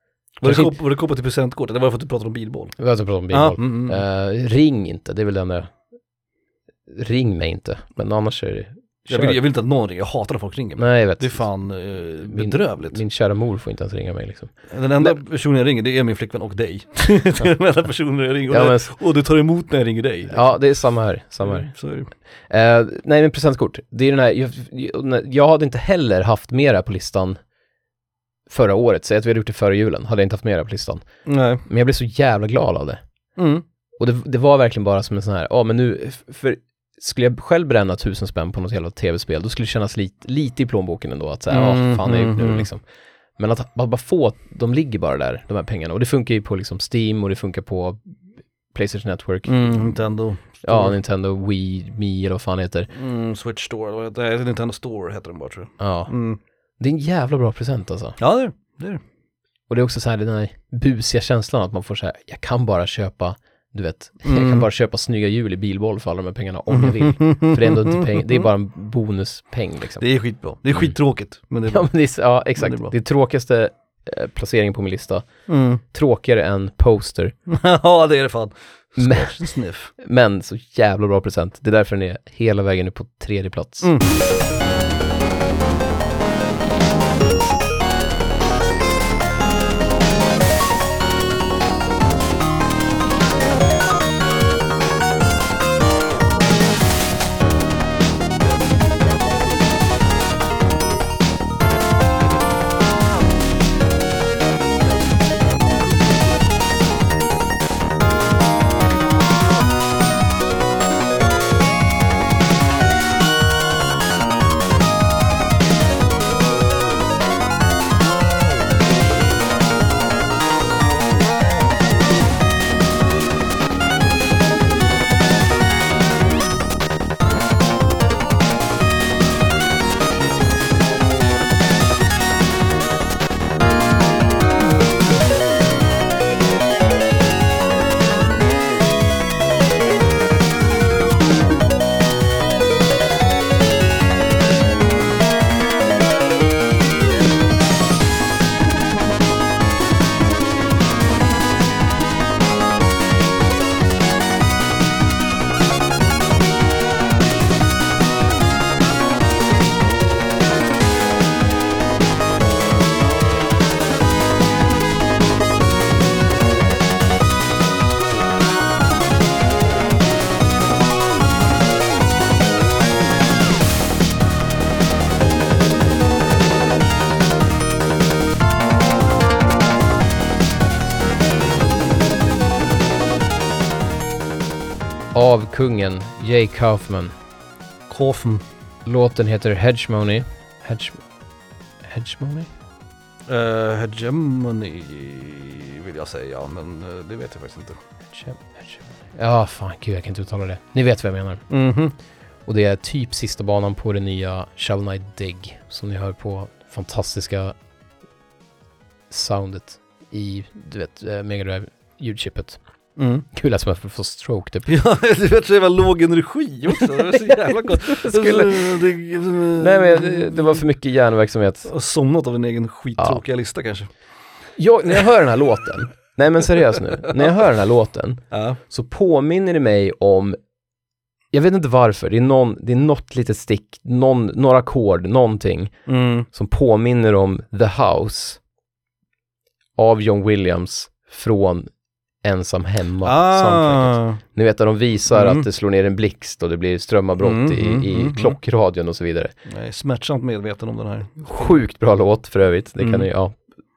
Var, det Kanske kop- var det kopplat till presentkortet? Det var för att du pratade om bilboll. Vi har inte pratat om Ja, bilboll. mm, mm. Eh, ring inte, det är väl den där... Ring mig inte, men annars är det... jag, vill, jag vill inte att någon ringer, jag hatar när folk ringer mig. Nej, jag vet. Det är fan eh, bedrövligt. Min kära mor får inte ens ringa mig liksom. Den enda personen jag ringer det är min flickvän och dig. det är den enda personen jag ringer. Och, Ja, det- men, och du tar emot när jag ringer dig. ja, det är samma här. Samma här. Mm, så är det. Eh, nej, men presentkort. Det är den här, jag, jag- jag hade inte heller haft med det här på listan förra året. Säg att vi hade gjort det före julen, hade jag inte haft med det här på listan. Nej. Men jag blev så jävla glad av det. Mm. Och det, det var verkligen bara som en sån här, ja men nu, f- för skulle jag själv bränna tusen spänn på något jävla tv-spel, då skulle det kännas lite, lite i plånboken ändå, att säga, ja Mm, fan det är gjort mm, nu liksom. Men att bara, bara få, de ligger bara där, de här pengarna. Och det funkar ju på liksom Steam och det funkar på Playstation Network, Mm, Nintendo. ja, Store. Nintendo, Wii, Mi eller vad fan det heter. Mm, Switch Store, eller vad heter det? Nej, Nintendo Store heter den bara tror jag. Ja, Mm. det är en jävla bra present alltså. Ja det är det. Är. det. Och det är också så här den här busiga känslan att man får så här, jag kan bara köpa, du vet, jag Mm. kan bara köpa snygga hjul i bilboll för alla de här pengarna om jag vill. För det är ändå inte peng, det är bara en bonuspeng liksom. Det är skitbra. Det är skittråkigt. Men det är ja, bra. men det är, s- ja, Men det är exakt. bra. Det är tråkigaste eh, placeringen på min lista. Mm. Tråkigare än poster. ja det är det fan. Men- Sniff. Sniff. Men så jävla bra present. Det är därför den är hela vägen upp på tredje plats. Mm. kungen Jay Kaufman. Kaufen. Låten heter Hedgemony. Hedge... Hedgemony? Uh, hegemony vill jag säga, men eh, det vet jag faktiskt inte. Hedge- Hegemony. Ja, fan gud jag kan inte uttala det. Ni vet vad jag menar. Mhm. Och det är typ sista banan på det nya Shovel Knight Dig som ni hör på fantastiska soundet i, du vet, eh, Mega Drive ljudchippet. Mm. Kul att man får- får stroke typ. Ja, du vet så jävla låg energi också, det är så jävla gott. Skulle- Nej men det, det var för mycket hjärnverksamhet. Jag har somnat av en egen skittråkiga lista kanske. Jag, när jag hör den här låten, nej men seriöst nu, när jag hör den här låten Ja. så påminner det mig om, jag vet inte varför, det är, någon, det är något litet stick, någon, några ackord, någonting Mm. som påminner om The House av John Williams från Ensam Hemma. soundtracket. Ah. Ni vet när de visar Mm. att det slår ner en blixt och det blir strömavbrott Mm, mm, i, i mm, klockradion och så vidare. Jag är smärtsamt medveten om den här. Sjukt bra låt för övrigt. Det kan Mm. ni, ja.